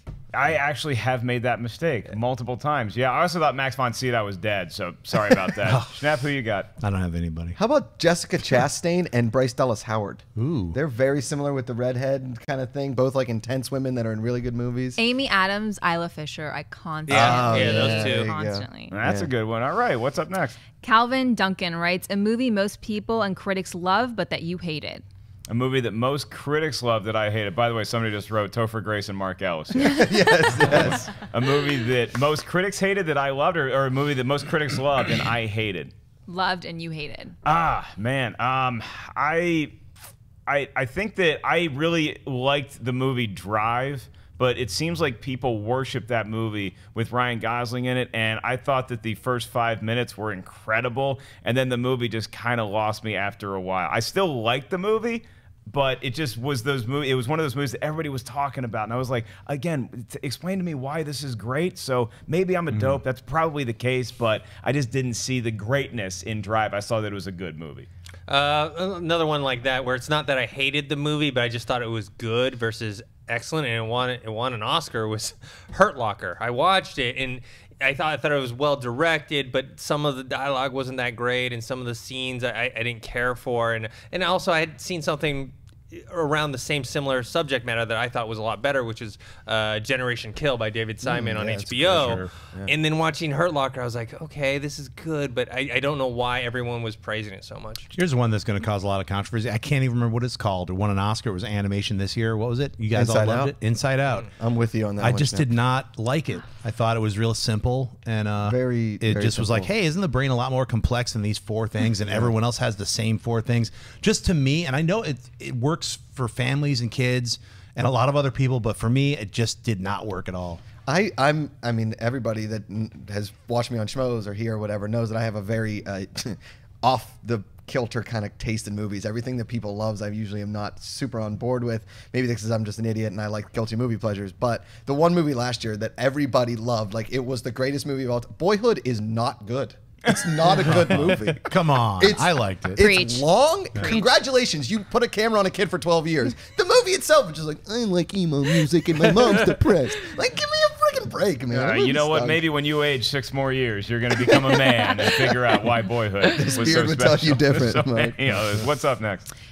I actually have made that mistake multiple times. Yeah, I also thought Max von Sydow was dead, so sorry about that. Schnepp, who you got? I don't have anybody. How about Jessica Chastain and Bryce Dallas Howard? Ooh. They're very similar with the redhead kind of thing. Both like intense women that are in really good movies. Amy Adams, Isla Fisher, I constantly. Yeah, yeah, yeah, those two. Constantly. That's a good one. All right, what's up next? Calvin Duncan writes a movie most people and critics love, but that you hated. A movie that most critics love that I hated. By the way, somebody just wrote Topher Grace and Mark Ellis. yes, yes. a movie that most critics hated that I loved, or, or a movie that most critics loved and I hated. Loved and you hated. Ah, man. Um, I, I, I think that I really liked the movie Drive, but it seems like people worship that movie with Ryan Gosling in it, and I thought that the first five minutes were incredible, and then the movie just kind of lost me after a while. I still liked the movie. But it just was those movie. It was one of those movies that everybody was talking about, and I was like, again, t- explain to me why this is great. So maybe I'm a dope. That's probably the case, but I just didn't see the greatness in Drive. I saw that it was a good movie. Uh, another one like that where it's not that I hated the movie, but I just thought it was good versus excellent, and it won it won an Oscar was Hurt Locker. I watched it and. I thought I thought it was well directed, but some of the dialogue wasn't that great, and some of the scenes I, I didn't care for, and and also I had seen something around the same similar subject matter that I thought was a lot better, which is uh, Generation Kill by David Simon on yeah, that's HBO. good, sure. And then watching Hurt Locker, I was like, okay, this is good, but I, I don't know why everyone was praising it so much. Here's one that's going to cause a lot of controversy. I can't even remember what it's called. It won an Oscar. It was animation this year. What was it? You guys Inside all loved Out? it. Inside Out. I'm with you on that. I one, just Schnepp. did not like it. I thought it was real simple and uh, Very, It very just was like, hey, isn't the brain a lot more complex than these four things, and everyone else has the same four things? Just to me, and I know it it works for families and kids and a lot of other people, but for me, it just did not work at all. I, I'm, I mean, everybody that has watched me on Schmoes or here or whatever knows that I have a very uh, off the kilter kind of taste in movies. Everything that people loves, I usually am not super on board with. Maybe because I'm just an idiot and I like guilty movie pleasures. But the one movie last year that everybody loved, like it was the greatest movie of all time. Boyhood is not good. It's not a good movie. Come on, It's- I liked it. It's Preach. long. Congratulations, you put a camera on a kid for 12 years. The movie itself is just like, I like emo music and my mom's depressed. Like, give me a freaking break, man. Uh, you movie know what? Maybe when you age six more years, you're going to become a man and figure out why boyhood was so beard would tell special. you different, So Mike. many others. What's up next?